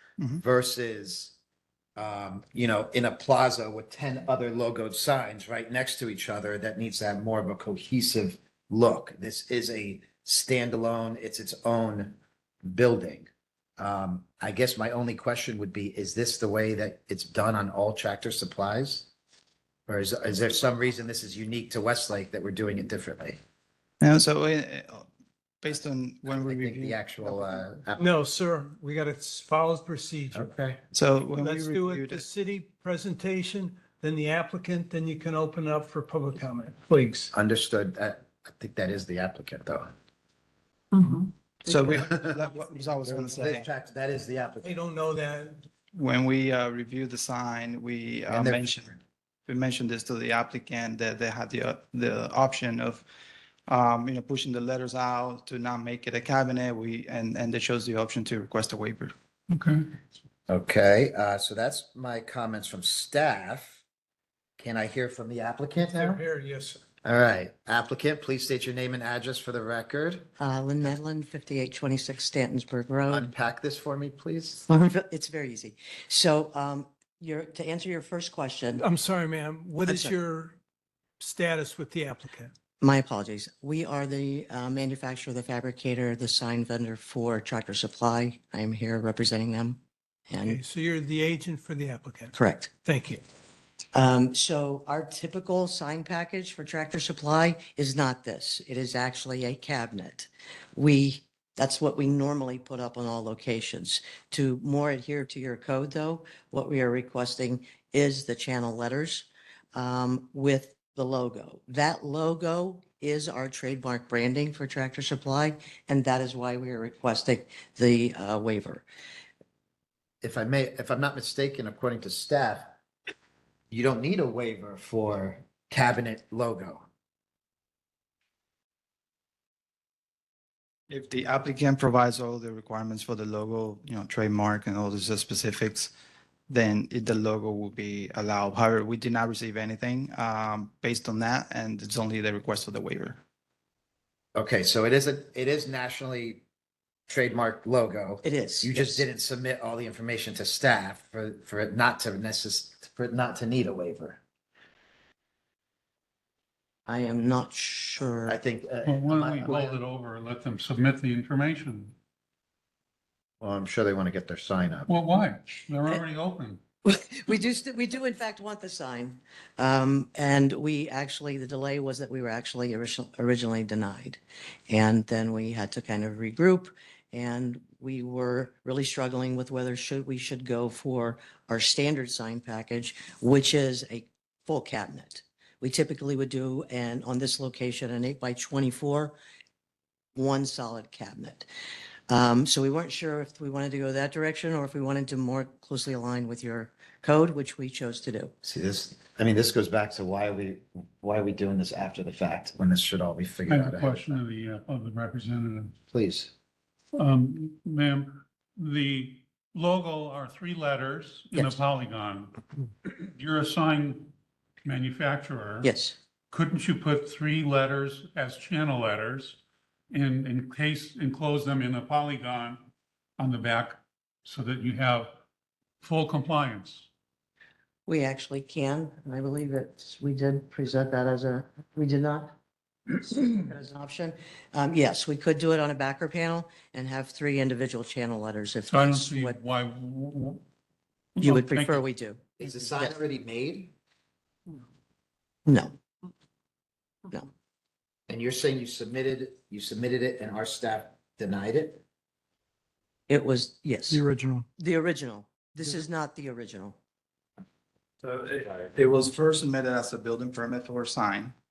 Mhm. versus, um, you know, in a plaza with ten other logoed signs right next to each other, that needs to have more of a cohesive look. This is a standalone, it's its own building. Um, I guess my only question would be, is this the way that it's done on all tractor supplies? Or is, is there some reason this is unique to Westlake that we're doing it differently? And so uh, based on when we I think the review, actual, uh. app- No, sir, we got to follow the procedure. Okay. so when we Let's do it, reviewed the it, city presentation, then the applicant, then you can open up for public comment, please. Understood. I, I think that is the applicant though. so we, that was I was going to say. That is the They applicant. don't know that. When we uh, reviewed the sign, we uh, And they're- mentioned, we mentioned this to the applicant that they had the, uh, the option of, um, you know, pushing the letters out to not make it a cabinet. We, and, and they chose the option to request a waiver. Okay. Okay, uh, so that's my comments from staff. Can I hear from the applicant now? Here, yes, sir. All right, applicant, please state your name and address for the record. Uh, Lynn Medlin, fifty-eight twenty-six Stantonsburg Road. Unpack this for me, please. It's very easy. So, um, your, to answer your first question, I'm sorry, ma'am. What I'm is sorry. your status with the applicant? my apologies. We are the uh, manufacturer, the fabricator, the sign vendor for Tractor Supply. I am here representing them. Okay, And, so you're the agent for the applicant. correct. Thank you. Um, so our typical sign package for Tractor Supply is not this. It is actually a cabinet. We, that's what we normally put up on all locations. To more adhere to your code though, what we are requesting is the channel letters, um, with the logo. That logo is our trademark branding for Tractor Supply, and that is why we are requesting the, uh, waiver. If I may, if I'm not mistaken, according to staff, you don't need a waiver for cabinet logo. If the applicant provides all the requirements for the logo, you know, trademark and all the specifics, then it- the logo will be allowed. However, we did not receive anything um, based on that, and it's only the request for the waiver. Okay, so it is a, it is nationally trademarked logo. It is. You just yes. didn't submit all the information to staff for, for it not to necess, for it not to need a waiver. I am not sure. I think. uh, Well, why don't we my- hold it over and let them submit the information? Well, I'm sure they want to get their sign up. Well, why? They're already open. We do, st- we do in fact want the sign. Um, and we actually, the delay was that we were actually original- originally denied. And then we had to kind of regroup and we were really struggling with whether should, we should go for our standard sign package, which is a full cabinet. We typically would do, and on this location, an eight by twenty-four, one solid cabinet. Um, so we weren't sure if we wanted to go that direction or if we wanted to more closely align with your code, which we chose to do. See this, I mean, this goes back to why are we, why are we doing this after the fact when this should all be I figured have out? a ahead? question of the, uh, of the representative. Please. Um, ma'am, the logo are three letters in a Yes. polygon. You're a sign manufacturer. Yes, Couldn't you put three letters as channel letters and encase, enclose them in a polygon on the back so that you have full compliance? we actually can. And I believe that we did present that as a, we did not. that As an option. Um, yes, we could do it on a backer panel and have three individual channel letters if So I don't that's see what why. w- w- you would Thank prefer we do. Is the sign already made? No, And you're saying you submitted, you submitted it and our staff denied it? it was, yes, The original. the original. This is not the original. So it, it was first submitted as a building permit for a sign.